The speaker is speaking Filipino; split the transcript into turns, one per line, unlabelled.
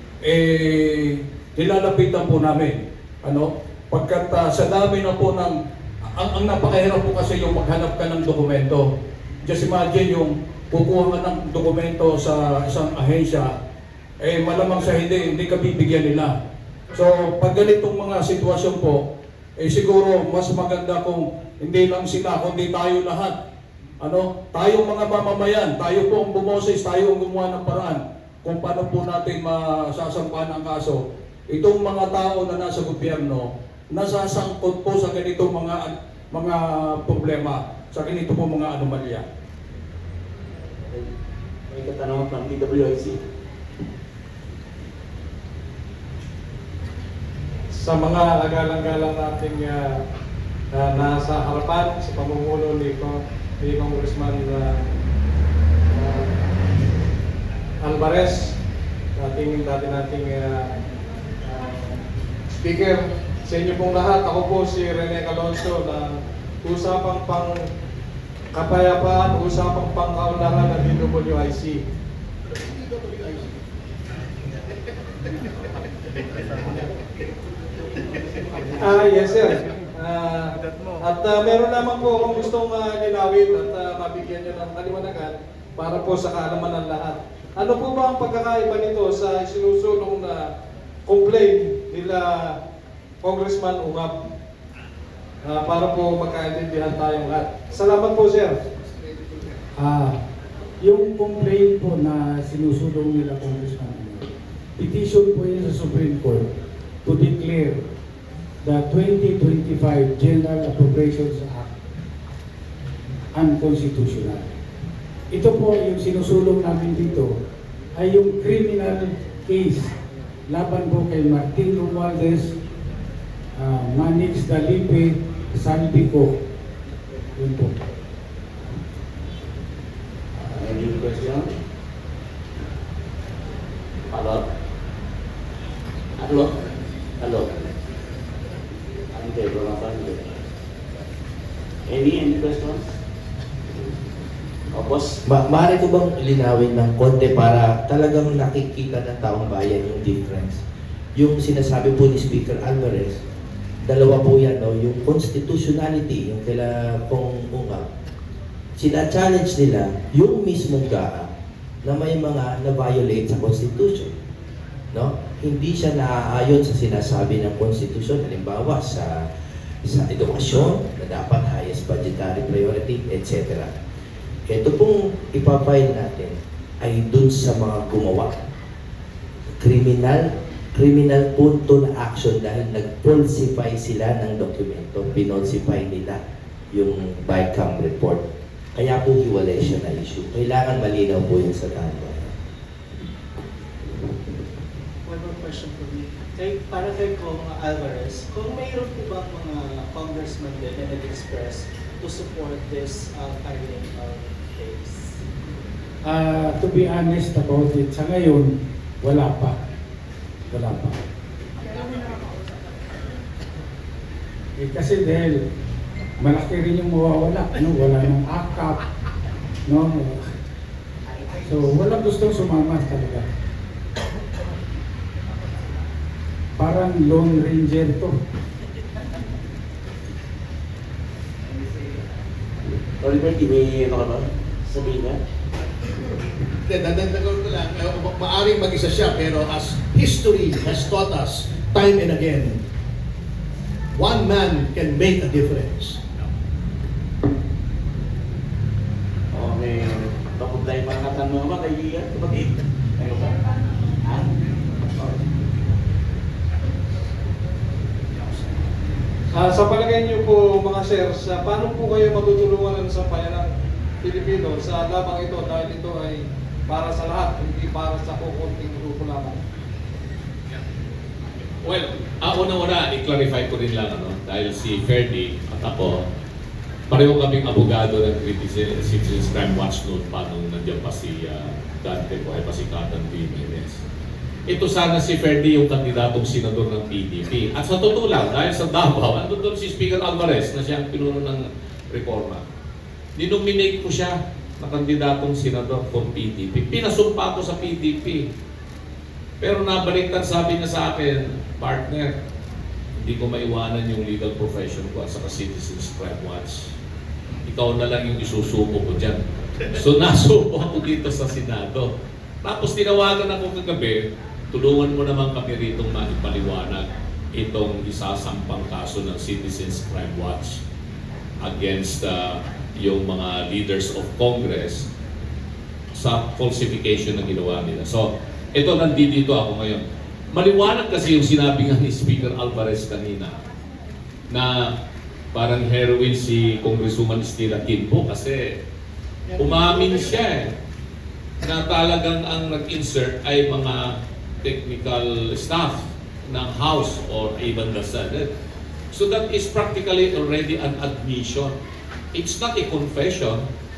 eh nilalapitan po namin. Ano? Pagkat ah, sa dami na po ng ang, ang napakahirap po kasi yung maghanap ka ng dokumento. Just imagine yung kukuha ka ng dokumento sa isang ahensya, eh malamang sa hindi, hindi ka bibigyan nila. So, pag ganitong mga sitwasyon po, eh siguro mas maganda kung hindi lang sila, kundi tayo lahat. Ano? Tayong mga mamamayan, tayo po ang bumoses, tayo ang gumawa ng paraan kung paano po natin masasampahan ang kaso. Itong mga tao na nasa gobyerno, nasasangkot po sa ganitong mga mga problema, sa ganito po mga anomalya.
May katanungan from PWIC.
Sa mga agalang-galang nating uh, uh, nasa harapan sa pamumuno ni, ni Congressman uh, uh, Alvarez, dating dati nating uh, uh, speaker, sa inyo pong lahat, ako po si Rene Calonso na usapang pang kapayapaan, usapang pang kaunlaran ng DWIC. Ah, yes sir. Ah, at ah, meron naman po akong gustong uh, linawin at ah, mabigyan nyo ng kaliwanagan para po sa kaalaman ng lahat. Ano po ba ang pagkakaiba nito sa sinusulong na complaint nila Congressman Ungab? Ah, para po magkaintindihan tayong lahat. Salamat po sir.
Ah, yung complaint po na sinusulong nila Congressman, petition po yun sa Supreme Court to declare the 2025 General Appropriations Act unconstitutional. ito po yung sinusulong namin dito ay yung criminal case laban po kay Martin Romualdez, uh, Manix Dalipe, Saldico. Yun po.
Uh, Any question? Hello? Hello? Hello? Wala pa ante. Any, any questions? Boss?
Ma maaari ko bang linawin ng konti para talagang nakikita ng taong bayan yung difference? Yung sinasabi po ni Speaker Alvarez, dalawa po yan, no? yung constitutionality, yung kila pong unga, sina-challenge nila yung mismong GAA na may mga na-violate sa Constitution. No? Hindi siya naaayon sa sinasabi ng Constitution, halimbawa sa sa edukasyon na dapat highest budgetary priority, etc. Ito pong ipapile natin ay dun sa mga gumawa. Criminal, criminal punto na action dahil nag-falsify sila ng dokumento. Pinolsify nila yung BICAM report. Kaya po hiwalay siya na issue. Kailangan malinaw po yun sa tao.
One more question for me. Kay, para kay Kong Alvarez, kung mayroon po bang mga congressman din na nag-express to support this uh, filing of case?
Uh, to be honest about it, sa ngayon, wala pa. Wala pa. Eh, kasi dahil malaki rin yung mawawala, no? wala ng akap, no? So, walang gustong sumama talaga. Parang Lone Ranger to.
Oliver, may ano ka ba? Sabihin niya?
Hindi, dadagdagan ko lang, ma- maaring mag-isa siya, pero as history has taught us, time and again, one man can make a difference.
O, may bakod tayo mga katanungan? Kaibigan? Kapatid? Kayo ba? Ha?
Ah, sa palagay niyo po mga sir, sa paano po kayo matutulungan ng sampayan ng Pilipino sa labang ito dahil ito ay para sa lahat, hindi para sa kukunting grupo lamang.
Well, ah, una-una, i-clarify ko rin lang, ano, dahil si Ferdy at ako, pareho kaming abogado ng Citizen- Citizens Crime Watch noon pa nung nandiyan pa si ah, Dante po, ay pa si Catan Jimenez. Ito sana si Ferdy yung kandidatong senador ng PDP. At sa totoo lang, dahil sa Davao, ando doon si Speaker Alvarez na siya ang pinuno ng reforma. Dinominate ko siya na kandidatong senador for PDP. Pinasumpa ko sa PDP. Pero nabaliktad sabi niya sa akin, partner, hindi ko maiwanan yung legal profession ko at saka Citizens Crime Watch. Ikaw na lang yung isusuko ko dyan. So nasuko ako dito sa Senado. Tapos tinawagan ako kagabi, tulungan mo naman kami rito maipaliwanag itong isasampang kaso ng Citizens Crime Watch against uh, yung mga leaders of Congress sa falsification na ginawa nila. So, ito nandito ako ngayon. Maliwanag kasi yung sinabi nga ni Speaker Alvarez kanina na parang heroin si Congresswoman Stila Kimbo kasi umamin siya eh na talagang ang nag-insert ay mga technical staff ng House or even the Senate. So that is practically already an admission. It's not a confession,